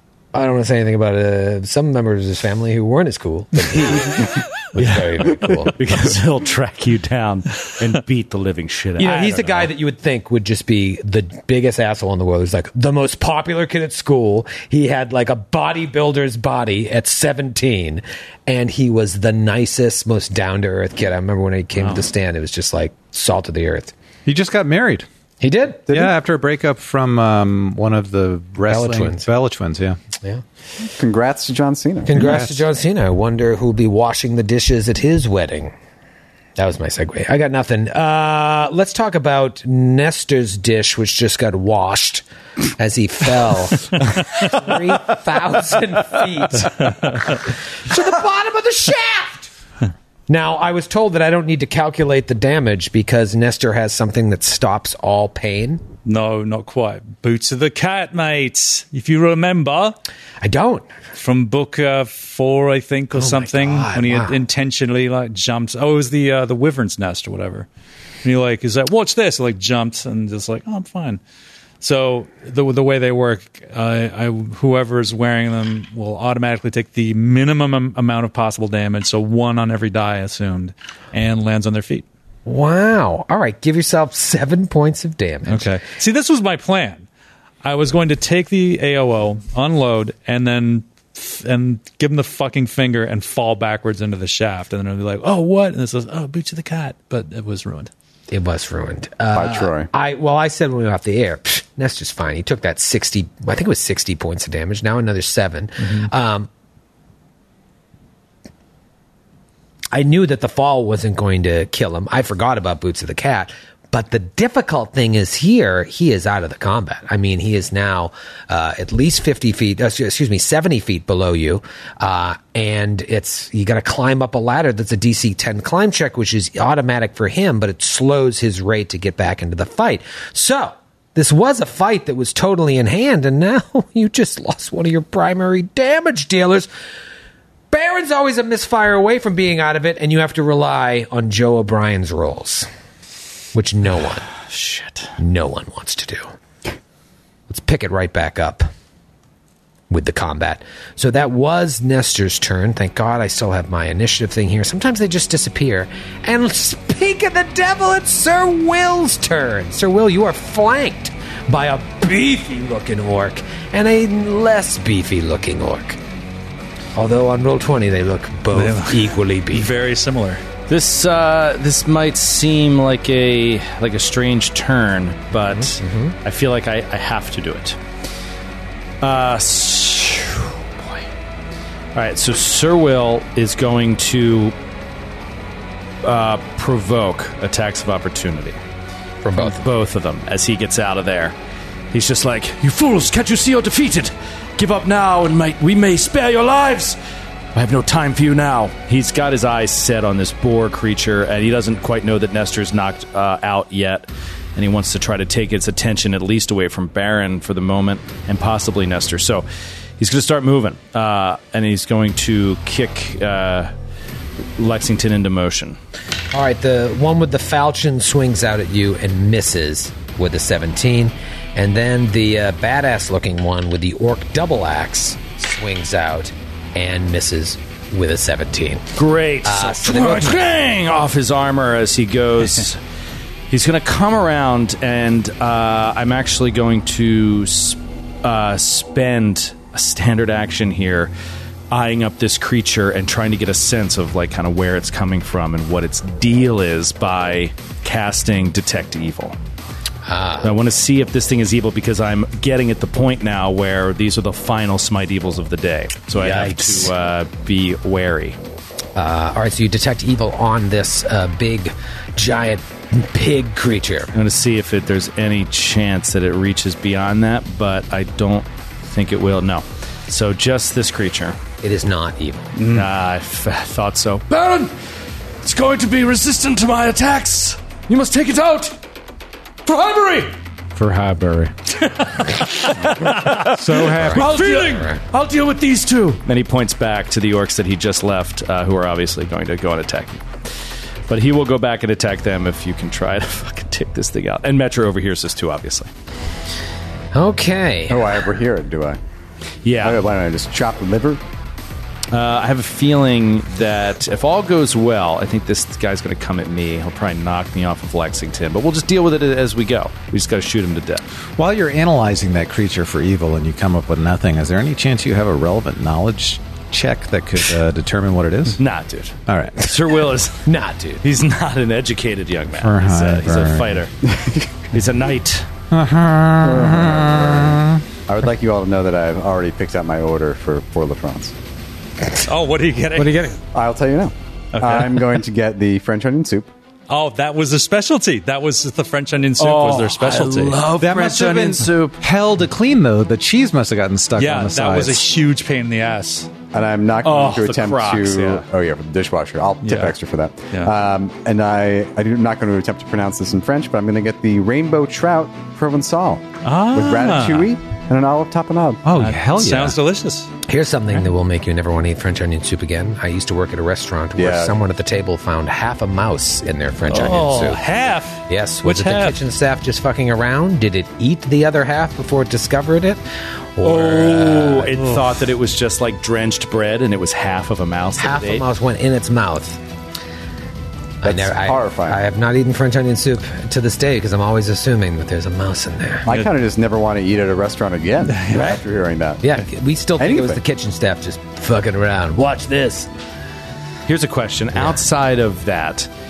I don't want to say anything about uh, some members of his family who weren't as cool, but he was very, very cool. because he'll track you down and beat the living shit out. You know, he's the guy that you would think would just be the biggest asshole in the world. He's like the most popular kid at school. He had like a bodybuilder's body at 17, and he was the nicest, most down to earth kid. I remember when he came to the stand, it was just like salt of the earth. He just got married. He did. yeah, after a breakup from um, one of the wrestling Twins. Bella twins, yeah. Yeah. Congrats to John Cena. Congrats to John Cena. I wonder who'll be washing the dishes at his wedding. That was my segue. I got nothing. Uh, let's talk about Nestor's dish, which just got washed as he fell 3,000 feet to the bottom of the shaft. Now, I was told that I don't need to calculate the damage because Nestor has something that stops all pain. No, not quite. Boots of the cat, mate. If you remember I don't. from book uh, four, I think, or something, Oh God, when he wow. intentionally like jumped. Oh, it was the uh, the wyvern's nest or whatever. And you're like, is that watch this? Like jumped and just like, oh, I'm fine. So the the way they work, uh, I whoever's wearing them will automatically take the minimum am- amount of possible damage, so one on every die assumed, and lands on their feet. Wow. All right. Give yourself seven points of damage. Okay. See, this was my plan. I was going to take the AOO, unload, and then and give him the fucking finger and fall backwards into the shaft, and then I'd be like, "Oh, what?" And this was, "Oh, boot to the cat," but it was ruined. It was ruined. Uh, By Troy. I well, I said when we were off the air, "Pfft, that's just fine. He took that sixty. I think it was sixty points of damage. Now another 7 Mm-hmm. Um, I knew that the fall wasn't going to kill him. I forgot about Boots of the Cat. But the difficult thing is here, he is out of the combat. I mean, he is now uh, at least 50 feet, uh, excuse me, 70 feet below you. Uh, and it's, you got to climb up a ladder that's a DC 10 climb check, which is automatic for him, but it slows his rate to get back into the fight. So this was a fight that was totally in hand, and now you just lost one of your primary damage dealers. Baron's always a misfire away from being out of it, and you have to rely on Joe O'Brien's rolls, which no one, shit, no one wants to do. Let's pick it right back up with the combat. So that was Nestor's turn. Thank God I still have my initiative thing here. Sometimes they just disappear. And speak of the devil, it's Sir Will's turn. Sir Will, you are flanked by a beefy looking orc and a less beefy looking orc. Although on roll 20 they look both equally beefy. Very similar. This uh, this might seem like a like a strange turn, but I feel like I, I have to do it. Uh, s- oh boy. All right, so Sir Will is going to uh, provoke attacks of opportunity From both. both of them as he gets out of there. He's just like, "You fools! Can't you see you're defeated? Give up now, and might we may spare your lives." I have no time for you now. He's got his eyes set on this boar creature, and he doesn't quite know that Nestor's knocked uh, out yet, and he wants to try to take its attention at least away from Baron for the moment, and possibly Nestor. So he's going to start moving, uh, and he's going to kick uh, Lexington into motion. All right, the one with the falchion swings out at you and misses with a 17. And then the uh, badass looking one with the orc double axe swings out and misses with a 17. Great. Ah, so they both- Bang! Off his armor as he goes. He's going to come around, and uh, I'm actually going to uh, spend a standard action here eyeing up this creature and trying to get a sense of like kind of where it's coming from and what its deal is by casting detect evil. Ah. I want to see if this thing is evil because I'm getting at the point now where these are the final smite evils of the day. So I have Yikes. to uh, be wary. Uh, all right, so you detect evil on this uh, big, giant pig creature. I'm going to see if it, there's any chance that it reaches beyond that, but I don't think it will. No. So just this creature. It is not evil. Nah, I f- thought so. Baron! It's going to be resistant to my attacks! You must take it out! For Highbury! for Highbury. so happy. I'll Feeling! I'll deal with these two! Then he points back to the orcs that he just left, uh, who are obviously going to go and attack you. But he will go back and attack them if you can try to fucking take this thing out. And Metro overhears this too, obviously. Okay. Oh, I overhear it, do I? Yeah. Why don't I just chop the liver? Uh, I have a feeling that if all goes well, I think this guy's going to come at me. He'll probably knock me off of Lexington, but we'll just deal with it as we go. We just got to shoot him to death. While you're analyzing that creature for evil and you come up with nothing, is there any chance you have a relevant knowledge check that could uh, determine what it is? Nah, dude. All right. Sir Will is not, dude. He's not an educated young man. For he's, a, high he's a burn. fighter. he's a knight. Uh-huh. I would like you all to know that I've already picked out my order for Four LaFrance. Oh, what are you getting? What are you getting? I'll tell you now. I'm going to get the French onion soup. Oh, that was a specialty. That was the French onion soup was their specialty. that must have been hell to clean, though. The cheese must have gotten stuck yeah, on that the sides. was a huge pain in the ass. And I'm not going Oh, to the attempt Crocs, to. yeah. Oh yeah, for the dishwasher. I'll tip Yeah. extra for that. Yeah. Um, and I, I'm not going to attempt to pronounce this in French, but I'm going to get the rainbow trout provençal Ah. with ratatouille and an olive tapenade. oh, Uh, hell yeah. Sounds delicious. Here's something that will make you never want to eat French onion soup again. I used to work at a restaurant where Yeah. someone at the table found half a mouse in their French onion soup. half. Yes, was Oh. Which it the half? kitchen staff just fucking around? Did it eat the other half before it discovered it? Or uh, Oh, it thought that it was just like drenched bread and it was half of a mouse. that half it a ate. mouse went in its mouth. I That's I- horrifying. I, have not eaten French onion soup to this day because I'm always assuming that there's a mouse in there. I kind of just never want to eat at a restaurant again after hearing that. Yeah, we still think it was Anything. the kitchen staff just fucking around. What? Here's a question. Outside of that,